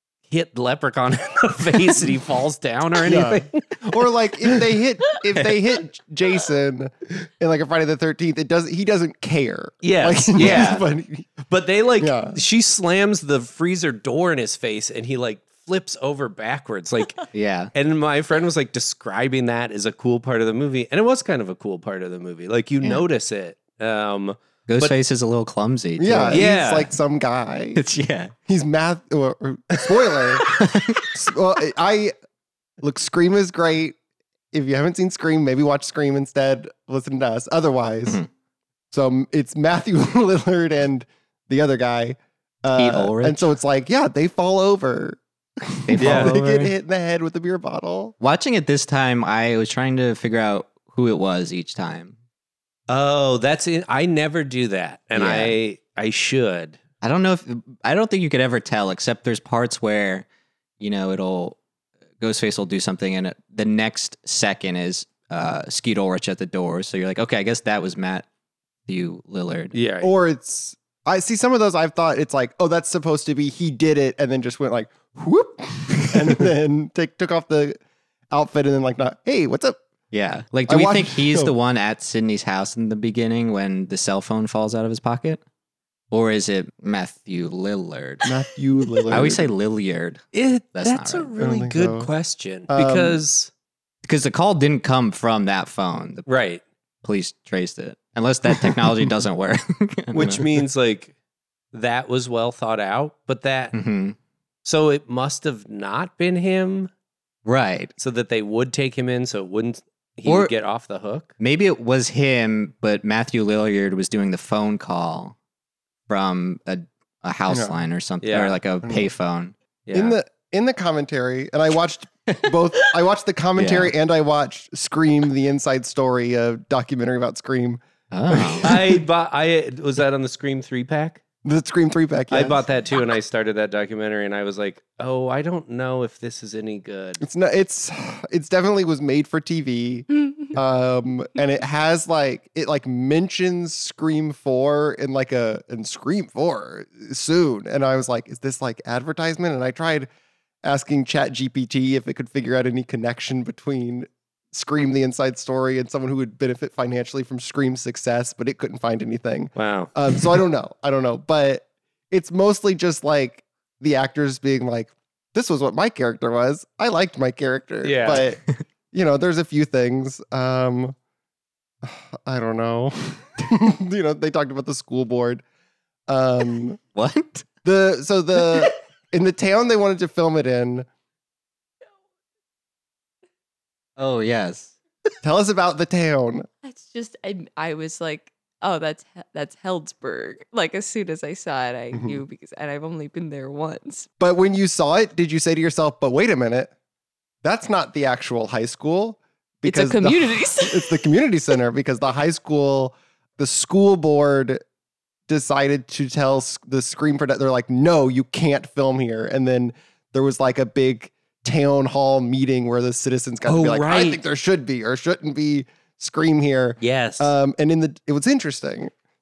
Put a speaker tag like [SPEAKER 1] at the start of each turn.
[SPEAKER 1] hit the leprechaun in the face and he falls down or
[SPEAKER 2] Yeah.
[SPEAKER 1] anything.
[SPEAKER 2] or like if they hit if they hit Jason in like a Friday the Thirteenth, it doesn't he doesn't care.
[SPEAKER 1] Yes,
[SPEAKER 2] Like,
[SPEAKER 1] yeah.
[SPEAKER 2] but
[SPEAKER 1] But they like
[SPEAKER 2] Yeah.
[SPEAKER 1] she slams the freezer door in his face and he like flips over backwards. Like
[SPEAKER 3] Yeah.
[SPEAKER 1] and my friend was like describing that as a cool part of the movie. And it was kind of a cool part of the movie. Like you
[SPEAKER 3] Yeah.
[SPEAKER 1] notice it. Um
[SPEAKER 3] Ghostface is a little clumsy. too.
[SPEAKER 2] yeah,
[SPEAKER 1] Yeah.
[SPEAKER 2] he's like some guy.
[SPEAKER 3] It's yeah.
[SPEAKER 2] He's math. Or, or- spoiler. S- well, I look. Scream is great. If you haven't seen Scream, maybe watch Scream instead. Listen to us. Otherwise,
[SPEAKER 3] Mhm.
[SPEAKER 2] so m- it's Matthew Lillard and the other guy. Uh,
[SPEAKER 3] Ulrich?
[SPEAKER 2] and so it's like, yeah, they fall over.
[SPEAKER 3] They fall
[SPEAKER 1] Yeah.
[SPEAKER 2] they
[SPEAKER 3] over.
[SPEAKER 2] get hit in the head with a beer bottle.
[SPEAKER 3] Watching it this time, I was trying to figure out who it was each time.
[SPEAKER 1] oh that's it. I never do that. And
[SPEAKER 3] Yeah.
[SPEAKER 1] I I should.
[SPEAKER 3] I don't know if I don't think you could ever tell, except there's parts where, you know, it'll Ghostface will do something, and it, the next second is uh, Skeet Ulrich at the door. So you're like, okay, I guess that was Matt, you Lillard.
[SPEAKER 1] Yeah.
[SPEAKER 2] Or it's I see some of those I've thought it's like, oh, that's supposed to be he did it and then just went like whoop and then take took off the outfit and then like not, hey, what's up?
[SPEAKER 3] Yeah, like, do
[SPEAKER 2] I
[SPEAKER 3] we
[SPEAKER 2] watched-
[SPEAKER 3] think he's the one at Sydney's house in the beginning when the cell phone falls out of his pocket, or is it Matthew Lillard?
[SPEAKER 2] Matthew Lillard.
[SPEAKER 3] I always say Lilliard
[SPEAKER 1] It,
[SPEAKER 3] That's
[SPEAKER 1] that's
[SPEAKER 3] not
[SPEAKER 1] a
[SPEAKER 3] right.
[SPEAKER 2] I don't
[SPEAKER 1] really
[SPEAKER 2] think so.
[SPEAKER 1] good question.
[SPEAKER 2] Um,
[SPEAKER 1] Because
[SPEAKER 3] because the call didn't come from that phone. The
[SPEAKER 1] right.
[SPEAKER 3] police traced it, unless that technology doesn't work.
[SPEAKER 1] Which means like that was well thought out, but that
[SPEAKER 3] hmm
[SPEAKER 1] so it must have not been him.
[SPEAKER 3] right?
[SPEAKER 1] so that they would take him in so it wouldn't he
[SPEAKER 3] Or-
[SPEAKER 1] would get off the hook
[SPEAKER 3] Maybe it was him, but Matthew Lilliard was doing the phone call from a, a house
[SPEAKER 2] Yeah.
[SPEAKER 3] line or something,
[SPEAKER 1] Yeah.
[SPEAKER 3] or like a
[SPEAKER 2] don't know.
[SPEAKER 3] payphone.
[SPEAKER 1] yeah
[SPEAKER 2] in the in the commentary, and I watched both I watched the commentary and I watched Scream, the inside story of documentary about Scream.
[SPEAKER 3] Oh,
[SPEAKER 1] i bought i was that on the scream three pack
[SPEAKER 2] The Scream three pack.
[SPEAKER 1] i
[SPEAKER 2] yes.
[SPEAKER 1] bought that too and i started that documentary and i was like oh i don't know if this is any good
[SPEAKER 2] It's not it's it's definitely was made for TV. um and it has like it like mentions scream 4 in like a and scream 4 soon and i was like is this like advertisement and i tried asking chat gpt if it could figure out any connection between Scream the Inside Story and someone who would benefit financially from Scream's success, but it couldn't find anything.
[SPEAKER 1] Wow.
[SPEAKER 2] Um, so I don't know. I don't know. But it's mostly just like the actors being like, this was what my character was. I liked my character.
[SPEAKER 1] Yeah.
[SPEAKER 2] But, you know, there's a few things. Um, I don't know. you know, they talked about the school board. Um,
[SPEAKER 3] What?
[SPEAKER 2] the so the in the town they wanted to film it in.
[SPEAKER 3] Oh yes.
[SPEAKER 2] Tell us about the town.
[SPEAKER 4] That's just I, I was like, oh, that's He- that's Heldsburg. Like as soon as I saw it, I
[SPEAKER 2] Mhm.
[SPEAKER 4] knew because and I've only been there once.
[SPEAKER 2] But when you saw it, did you say to yourself, "But wait a minute, that's not the actual high school"?
[SPEAKER 4] It's a
[SPEAKER 2] the-
[SPEAKER 4] community center.
[SPEAKER 2] it's the community center because the high school, the school board decided to tell s- the screen product. They're like, "No, you can't film here." And then there was like a big town hall meeting where the citizens got to
[SPEAKER 1] Oh,
[SPEAKER 2] be like, "I
[SPEAKER 1] right.
[SPEAKER 2] think there should be or shouldn't be scream here."
[SPEAKER 1] Yes.
[SPEAKER 2] Um, and in the it was interesting